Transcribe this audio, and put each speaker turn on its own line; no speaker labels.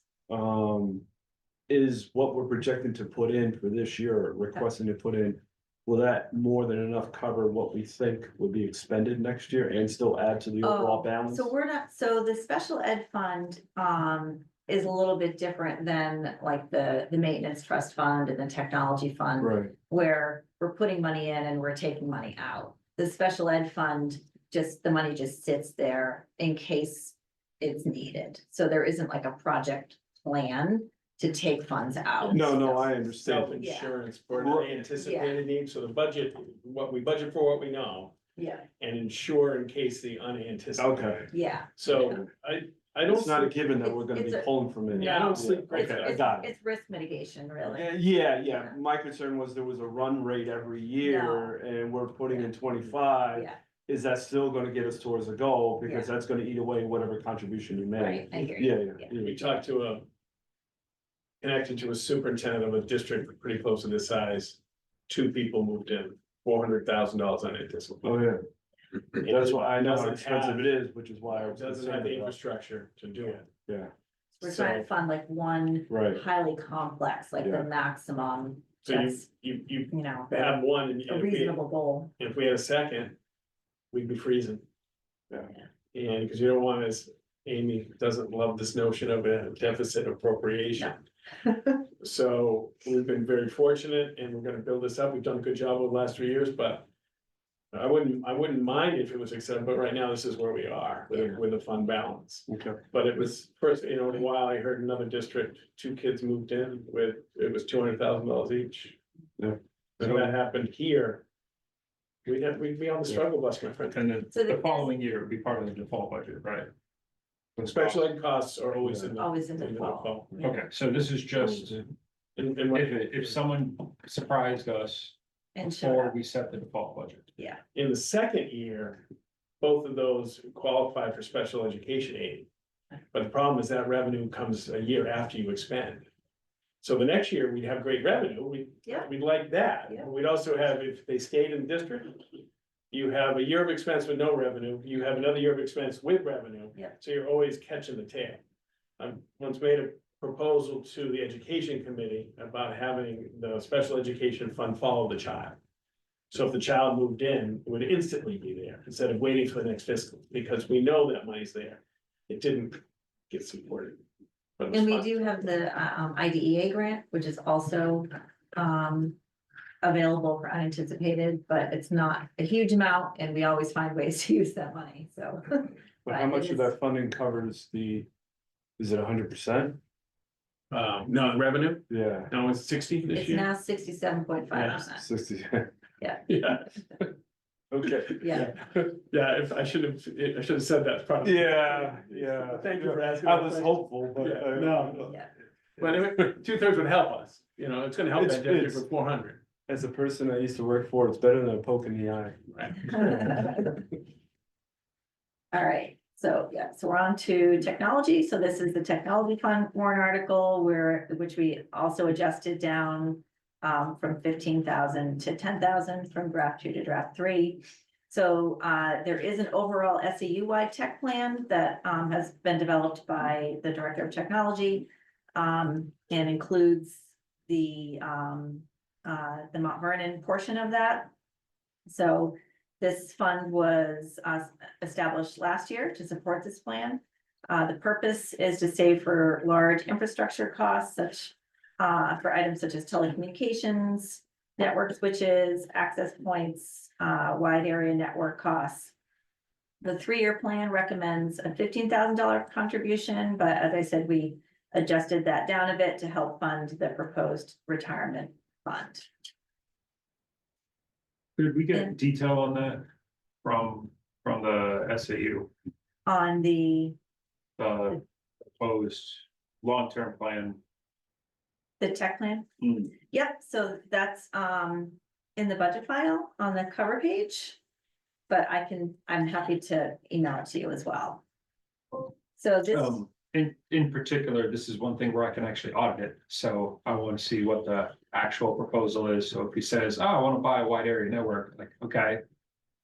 um, is what we're projecting to put in for this year, requesting to put in. Will that more than enough cover what we think would be expended next year and still add to the overall
Oh,
balance?
So we're not, so the special ed fund, um, is a little bit different than like the, the maintenance trust fund and the technology fund.
Right,
Where we're putting money in and we're taking money out. The special ed fund, just, the money just sits there in case it's needed. So there isn't like a project plan to take funds out.
no, no, I
Self
understand,
Yeah.
insurance for the anticipated needs, so the budget, what we budget for, what we know,
Yeah,
and insure in case the unanticipated.
okay,
yeah.
So I, I don't.
it's not a
think-
given that we're gonna
It's
be
a-
pulling from it.
Yeah, I don't think-
Okay, I
It's,
got it.
it's risk mitigation, really.
Uh, Yeah, yeah, my concern was there was a run rate every year and we're putting in twenty-five.
Yeah.
Is that still gonna get us towards the goal? Because that's gonna eat away whatever contribution you
Right,
make.
I hear you.
Yeah, yeah,
Yeah.
yeah.
We talked to a. Connected to a superintendent of a district pretty close to this size, two people moved in, four hundred thousand dollars unanticipated.
Oh, yeah, that's why I know how
Doesn't
expensive
have-
it is, which is why I was
Doesn't have
concerned
the
about.
infrastructure to do it.
Yeah,
We're trying to fund like one
right,
highly complex, like
Yeah.
the maximum,
So you,
just,
you, you
you know,
have one and
a
if we,
reasonable goal.
if we had a second, we'd be freezing.
Yeah.
And because you don't want us, Amy doesn't love this notion of a deficit appropriation. So we've been very fortunate and we're gonna build this up. We've done a good job over the last three years, but. I wouldn't, I wouldn't mind if it was accepted, but right now this is where we are with, with a fund balance.
okay,
But it was first, you know, while I heard another district, two kids moved in with, it was two hundred thousand dollars each.
Yeah.
So that happened here. We'd have, we'd be on the struggle bus, my friend.
And then
So the-
the following year would be part of the default budget, right?
Special ed costs are always in the.
Always in the
in the
fall.
fall.
Yeah.
Okay, so this is just, if,
And, and what-
if someone surprised us
And showed
before
up.
we set the default budget.
in the second year, both of those qualify for special education aid. But the problem is that revenue comes a year after you expend. So the next year, we'd have great revenue, we,
Yeah.
we'd like that,
Yeah.
we'd also have, if they stayed in the district. You have a year of expense with no revenue, you have another year of expense with revenue.
Yeah.
So you're always catching the tail. I once made a proposal to the education committee about having the special education fund follow the child. So if the child moved in, it would instantly be there instead of waiting for the next fiscal, because we know that money's there. It didn't get supported. but it was
And we
fine.
do have the uh, um IDEA grant, which is also um available for unanticipated, but it's not a huge amount and we always find ways to use that money, so.
but how
Right,
much
it
of
is-
that funding covers the, is it hundred percent?
Uh, no, revenue,
Yeah,
no, it's sixty this
It's
year.
now sixty-seven point five percent,
sixty,
Yeah,
okay,
yeah.
yeah, if I should have, I should have said that probably.
yeah, yeah.
Thank you for asking.
I
that
was
question.
hopeful, but.
Yeah,
uh,
no.
Yeah.
But anyway, two thirds would help us, you know, it's gonna help
It's-
that district
it's-
with four hundred.
As a person I used to work for, it's better than a poke in the eye.
All right, so yeah, so we're on to technology. So this is the technology fund warrant article where, which we also adjusted down um, from fifteen thousand to ten thousand from draft two to draft three. So uh, there is an overall SEU-wide tech plan that um, has been developed by the Director of Technology. um, and includes the um, uh, the Mount Vernon portion of that. So this fund was uh, established last year to support this plan. Uh, the purpose is to save for large infrastructure costs such, uh, for items such as telecommunications, network switches, access points, uh, wide area network costs. The three-year plan recommends a fifteen thousand dollar contribution, but as I said, we adjusted that down a bit to help fund the proposed retirement fund.
Could we
Yeah.
get detail on that from, from the SAU,
On the,
the uh, proposed long-term plan?
the tech plan,
Hmm.
Yep, so that's um in the budget file on the cover page. But I can, I'm happy to email it to you as well. So this,
Um, in, in particular, this is one thing where I can actually audit it, so I want to see what the actual proposal is, so if he says, oh, I want to buy a wide area network, like, okay.